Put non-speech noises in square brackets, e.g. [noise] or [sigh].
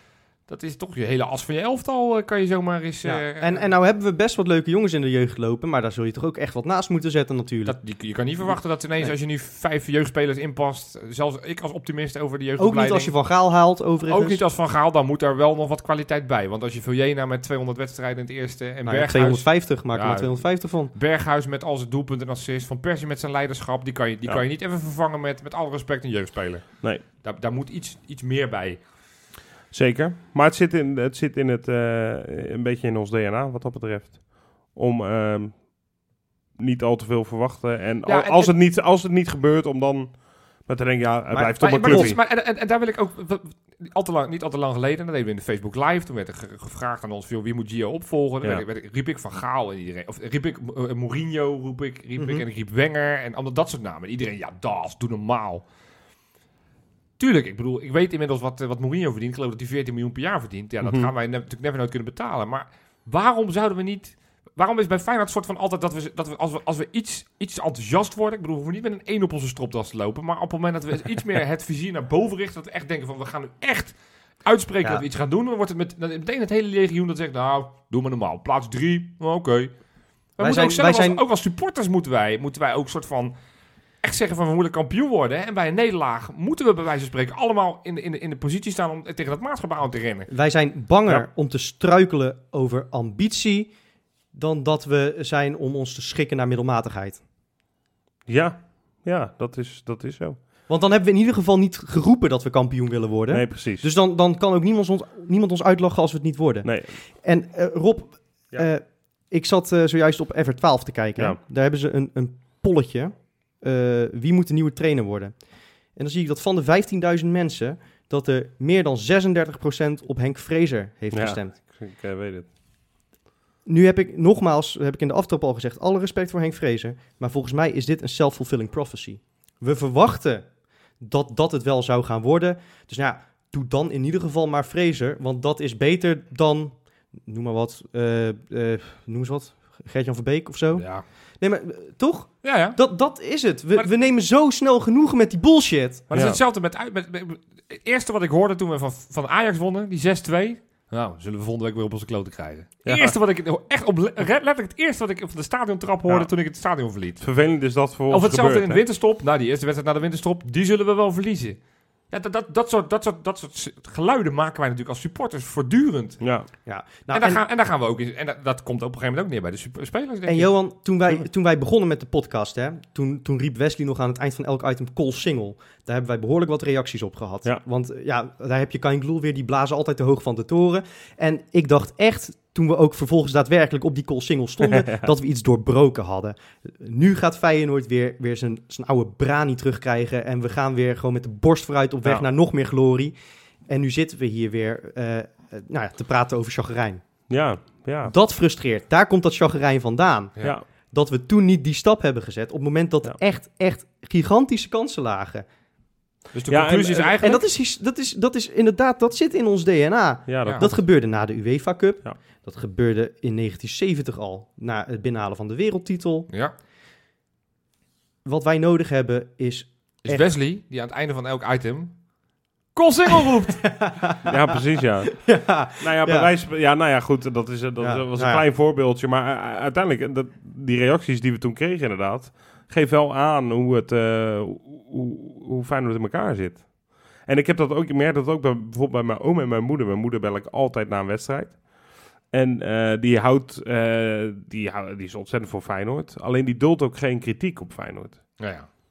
Dat is toch je hele as van je elftal, eh, kan je zomaar eens... Ja. eh, En, en nou hebben we best wat leuke jongens in de jeugd lopen, maar daar zul je toch ook echt wat naast moeten zetten natuurlijk. dat, je, je kan niet verwachten dat ineens Nee. als je nu vijf jeugdspelers inpast, zelfs ik als optimist over de ook niet jeugdopleiding... als je Van Gaal haalt overigens. Ook niet als Van Gaal, dan moet er wel nog wat kwaliteit bij. Want als je Viljena met 200 wedstrijden in het eerste en Nou ja, Berghuis, 250, maak er Ja, maar 250 van. Berghuis met al zijn doelpunten en assist, Van Persie met zijn leiderschap, die kan je, die Ja. kan je niet even vervangen met, met alle respect een jeugdspeler. Nee. Daar, daar moet iets, iets meer bij. Zeker. Maar het zit, in, het zit in het, eh, een beetje in ons DNA wat dat betreft. Om ehm, niet al te veel verwachten. En, al- en- als, het niet, als het niet gebeurt, om dan met te denken, ja, het blijft toch maar, een maar, clubje. maar- en, en, en daar wil ik ook... w- w- Al te lang, niet al te lang geleden, dat deden we in de Facebook Live. Toen werd er ge- gevraagd aan ons, joh, wie moet Gio opvolgen? Dan Ja. werd ik- werd ik- riep ik Van Gaal en iedereen. Of riep ik eh, Mourinho, roep ik, riep Mhm. ik. En ik riep Wenger en allemaal dat soort namen. En iedereen, ja, das, doe normaal. Tuurlijk, ik bedoel, ik weet inmiddels wat, eh, wat Mourinho verdient. Ik geloof dat hij 14 miljoen per jaar verdient. Ja, dat Mhm. gaan wij ne- natuurlijk never nooit kunnen betalen. Maar waarom zouden we niet... Waarom is bij Feyenoord soort van altijd dat we, dat we als we, als we iets, iets enthousiast worden... Ik bedoel, we hoeven niet met een één op onze stropdas te lopen... maar op het moment dat we eens iets meer het vizier naar boven richten... dat we echt denken van, we gaan nu echt uitspreken Ja. dat we iets gaan doen... dan wordt het met, dan meteen het hele legioen dat zegt... nou, doe maar normaal, plaats drie, oh, oké. We moeten zijn- ook zelf, wij zijn- als, ook als supporters moeten wij, moeten wij ook soort van... echt zeggen van, we moeten kampioen worden... hè. en bij een nederlaag moeten we bij wijze van spreken... allemaal in de, in de, in de positie staan om tegen dat maatschappij aan te rennen. Wij zijn banger Ja. om te struikelen over ambitie dan dat we zijn om ons te schikken naar middelmatigheid. Ja, ja dat, is, dat is zo. Want dan hebben we in ieder geval niet geroepen dat we kampioen willen worden. Nee, precies. Dus dan, dan kan ook niemand ons, niemand ons uitlachen als we het niet worden. nee, En eh, Rob, Ja. eh, ik zat eh, zojuist op Ever 12 te kijken. Ja. Daar hebben ze een, een polletje. Eh, wie moet de nieuwe trainer worden? En dan zie ik dat van de 15.000 mensen... dat er meer dan 36% op Henk Fraser heeft Ja. gestemd. ik, ik, eh, weet het. Nu heb ik, nogmaals, heb ik in de aftrap al gezegd... alle respect voor Henk Fraser... maar volgens mij is dit een self-fulfilling prophecy. We verwachten dat dat het wel zou gaan worden. Dus nou ja, doe dan in ieder geval maar Fraser... want dat is beter dan, noem maar wat... eh, eh, noem eens wat, Gert-Jan Verbeek of zo. Ja, Nee, maar eh, toch? ja, ja. Dat, dat is het. We, Maar- we nemen zo snel genoegen met die bullshit. Maar dat Ja. is hetzelfde met, uit- met, met- met- Het eerste wat ik hoorde toen we van, van Ajax wonnen, die 6-2. Nou, zullen we volgende week weer op onze kloten krijgen. Het Ja. eerste wat ik... Echt op, le- letterlijk het eerste wat ik van de stadiontrap hoorde Ja. toen ik het stadion verliet. Vervelend is dat voor Of ons hetzelfde gebeurd, in hè? de winterstop. Nou, die eerste wedstrijd na de winterstop, die zullen we wel verliezen. Ja, dat, dat, dat, soort, dat, soort, dat soort geluiden maken wij natuurlijk als supporters voortdurend. Ja, Ja. en, Nou, daar en, gaan, en daar gaan we ook in. En dat, dat komt op een gegeven moment ook neer bij de sup- spelers. Denk en ik. Johan, toen wij, toen wij begonnen met de podcast... Hè, toen, toen riep Wesley nog aan het eind van elk item call single. Daar hebben wij behoorlijk wat reacties op gehad. Ja. Want eh, ja, daar heb je Kain Gloel weer, die blazen altijd te hoog van de toren. En ik dacht echt, toen we ook vervolgens daadwerkelijk op die call single [laughs] stonden... dat we iets doorbroken hadden. Nu gaat Feyenoord weer, weer zijn, zijn oude brani terugkrijgen... en we gaan weer gewoon met de borst vooruit op weg Ja. naar nog meer glorie. En nu zitten we hier weer eh, eh, nou ja, te praten over chagrijn. ja, ja. Dat frustreert. Daar komt dat chagrijn vandaan. Ja, Ja. ja. Dat we toen niet die stap hebben gezet. Op het moment dat er Ja. echt, echt gigantische kansen lagen. Dus de Ja, en- conclusie en- is eigenlijk... En dat is, his- dat, is, dat is inderdaad, dat zit in ons DNA. dat, Ja. Dat gebeurde na de UEFA Cup. Ja. Dat gebeurde in 1970 al. Na het binnenhalen van de wereldtitel. Ja, wat, Wat wij nodig hebben is... is echt- Wesley, die aan het einde van elk item... Call single roept! Ja, precies, ja. Ja, Nou [laughs] ja, bij Ja. wijze van- ja, nou ja, goed, dat, is, dat Ja, was een nou ja. klein voorbeeldje. Maar eh, uiteindelijk, eh, dat, die reacties die we toen kregen inderdaad, geeft wel aan hoe, het, eh, hoe, hoe fijn het in elkaar zit. En ik heb dat ook, ik merk dat ook bij, bijvoorbeeld bij mijn oom en mijn moeder. Mijn moeder bel ik altijd na een wedstrijd. En eh, die, houdt, eh, die, hou- die is ontzettend voor Feyenoord. Alleen die duldt ook geen kritiek op Feyenoord. Ja, ja.